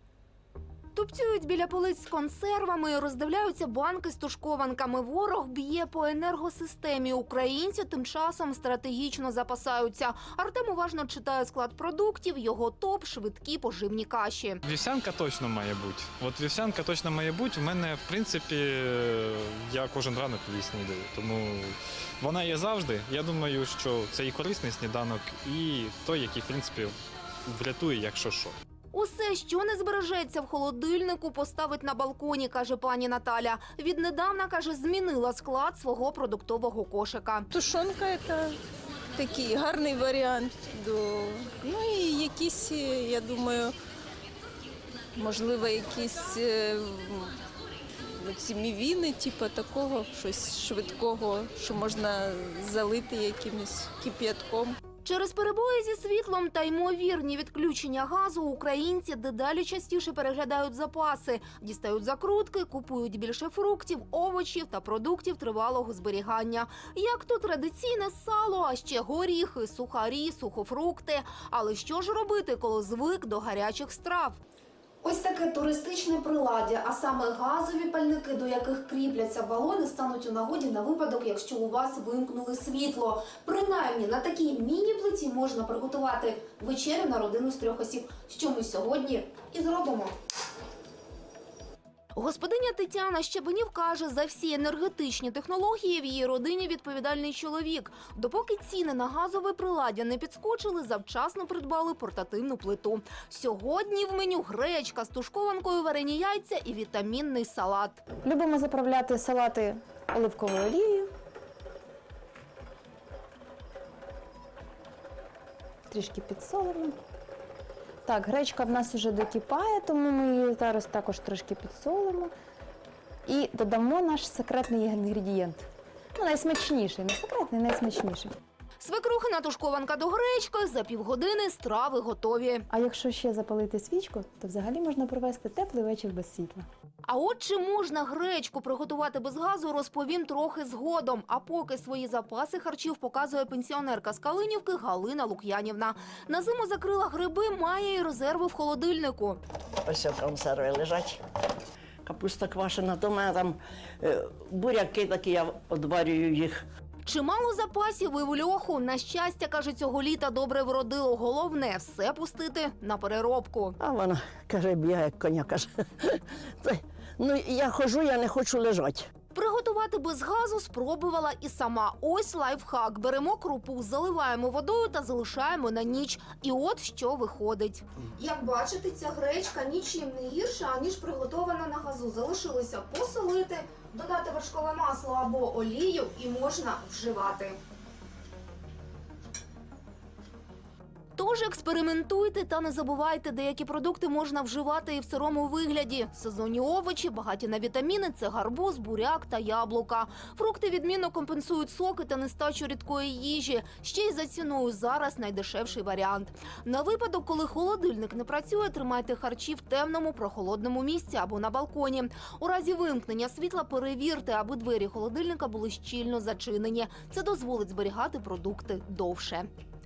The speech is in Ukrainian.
Тупцюють біля полиць з консервами, роздивляються банки з тушкованками. Ворог б'є по енергосистемі. Українці тим часом стратегічно запасаються. Артем уважно читає склад продуктів, його топ, швидкі поживні каші. Вівсянка точно має бути. От вівсянка точно має бути. У мене, в принципі, я кожен ранок її снідаю. Тому вона є завжди. Я думаю, що це і корисний сніданок, і той, який, в принципі, врятує, якщо що. Усе, що не збережеться в холодильнику, поставить на балконі, каже пані Наталя. Віднедавна каже, змінила склад свого продуктового кошика. Тушонка це такий гарний варіант. До... Ну і якісь, е, я думаю, можливо, якісь е, ці мівіни, типу такого, щось швидкого, що можна залити якимось кип'ятком. Через перебої зі світлом та ймовірні відключення газу українці дедалі частіше переглядають запаси, дістають закрутки, купують більше фруктів, овочів та продуктів тривалого зберігання. Як то традиційне сало, а ще горіхи, сухарі, сухофрукти. Але що ж робити, коли звик до гарячих страв? Ось таке туристичне приладдя, а саме газові пальники, до яких кріпляться балони, стануть у нагоді на випадок, якщо у вас вимкнули світло. Принаймні на такій міні-плиті можна приготувати вечерю на родину з трьох осіб, що ми сьогодні і зробимо. Господиня Тетяна Щебенів каже, за всі енергетичні технології в її родині відповідальний чоловік. Допоки ціни на газове приладдя не підскочили, завчасно придбали портативну плиту. Сьогодні в меню гречка з тушкованкою, варені яйця і вітамінний салат. Любимо заправляти салати оливковою олією. Трішки підсолимо. Так, гречка в нас вже докипає, тому ми її зараз також трошки підсолимо. І додамо наш секретний інгредієнт. Ну, найсмачніший, не секретний, найсмачніший. Свекрухина тушкованка до гречки за півгодини страви готові. А якщо ще запалити свічку, то взагалі можна провести теплий вечір без світла. А от чи можна гречку приготувати без газу, розповім трохи згодом. А поки свої запаси харчів показує пенсіонерка з Калинівки Галина Лук'янівна. На зиму закрила гриби, має і резерви в холодильнику. Ось консерви лежать. Капуста квашена, то в мене там е, буряки такі, я одварюю їх. Чимало запасів і в льоху. На щастя, каже, цього літа добре вродило. Головне все пустити на переробку. А вона каже, б'є, як коня каже. Це, ну, я хожу, я не хочу лежати. Приготувати без газу спробувала і сама. Ось лайфхак. Беремо крупу, заливаємо водою та залишаємо на ніч. І от що виходить. Як бачите, ця гречка нічим не гірша, аніж приготована на газу. Залишилося посолити, додати вершкове масло або олію і можна вживати. Тож експериментуйте та не забувайте, деякі продукти можна вживати і в сирому вигляді. Сезонні овочі, багаті на вітаміни це гарбуз, буряк та яблука. Фрукти відмінно компенсують соки та нестачу рідкої їжі. Ще й за ціною зараз найдешевший варіант. На випадок, коли холодильник не працює, тримайте харчі в темному прохолодному місці або на балконі. У разі вимкнення світла перевірте, аби двері холодильника були щільно зачинені. Це дозволить зберігати продукти довше.